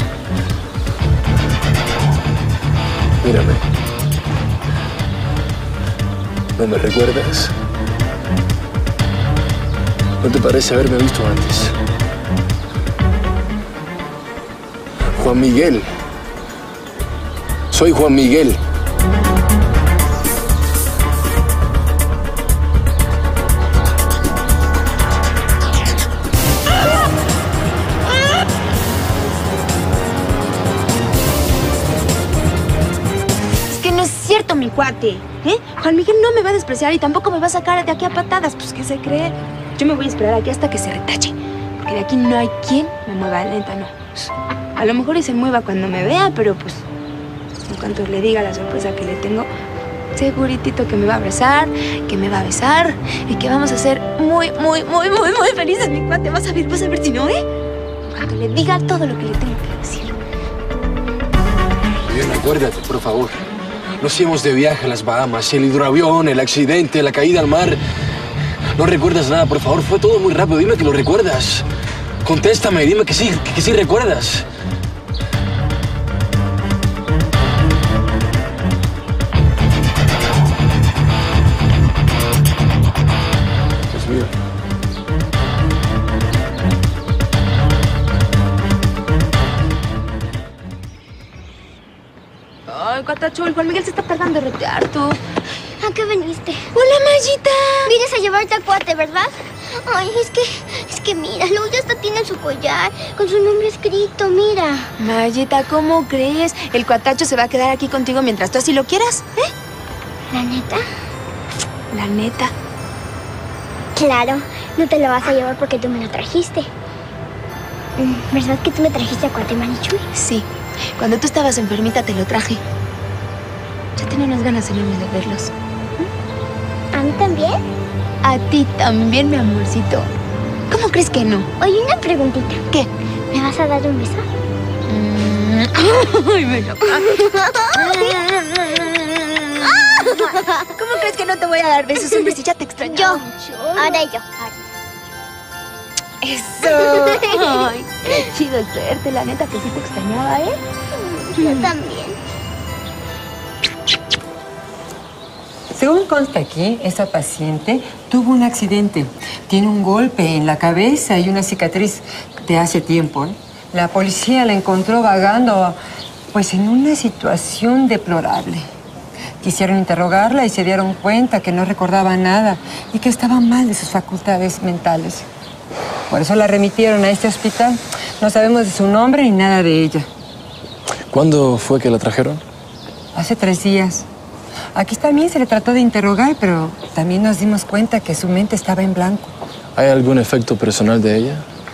¿No me recuerdas? ¿No te parece haberme visto antes? Juan Miguel. Soy Juan Miguel. Cuate. ¿eh? Juan Miguel no me va a despreciar y tampoco me va a sacar de aquí a patadas. Pues, ¿qué se cree? Yo me voy a esperar aquí hasta que se retache. Porque de aquí no hay quien me mueva. La neta, no. Pues, a lo mejor y se mueva cuando me vea, pero pues en cuanto le diga la sorpresa que le tengo, seguritito que me va a abrazar, que me va a besar y que vamos a ser muy, muy, muy, muy, muy felices, mi cuate. Vas a ver, vas a ver si no, ¿eh? Cuando le diga todo lo que le tengo que decir. Bien, acuérdate, por favor. Nos íbamos de viaje a las Bahamas, el hidroavión, el accidente, la caída al mar. No recuerdas nada, por favor. Fue todo muy rápido. Dime que lo recuerdas. Contéstame, dime que sí, que, que sí recuerdas. El Juan Miguel se está tardando de retear, tú. ¿A qué viniste? ¡Hola, Mayita! Vienes a llevarte a cuate, ¿verdad? Ay, es que, es que mira, luego ya hasta tiene su collar con su nombre escrito, mira. Mayita, ¿cómo crees? El cuatacho se va a quedar aquí contigo mientras tú así lo quieras, ¿eh? ¿La neta? La neta. Claro, no te lo vas a llevar porque tú me lo trajiste. Mm, ¿Verdad que tú me trajiste a cuate Marichuy? Sí. Cuando tú estabas enfermita te lo traje. Ya tenía unas ganas enormes de verlos. ¿A mí también? A ti también, mi amorcito. ¿Cómo crees que no? Oye, una preguntita. ¿Qué? ¿Me vas a dar un beso? Ay, me lo ¿Cómo crees que no te voy a dar besos, hombre, si ya te extraño? Yo. Ahora yo. Eso. Ay, qué chido verte, la neta que sí te extrañaba, ¿eh? Yo también. Según consta aquí, esa paciente tuvo un accidente. Tiene un golpe en la cabeza y una cicatriz de hace tiempo. La policía la encontró vagando, pues en una situación deplorable. Quisieron interrogarla y se dieron cuenta que no recordaba nada y que estaba mal de sus facultades mentales. Por eso la remitieron a este hospital. No sabemos de su nombre ni nada de ella. ¿Cuándo fue que la trajeron? Hace tres días. Aquí también se le trató de interrogar, pero también nos dimos cuenta que su mente estaba en blanco. ¿Hay algún efecto personal de ella?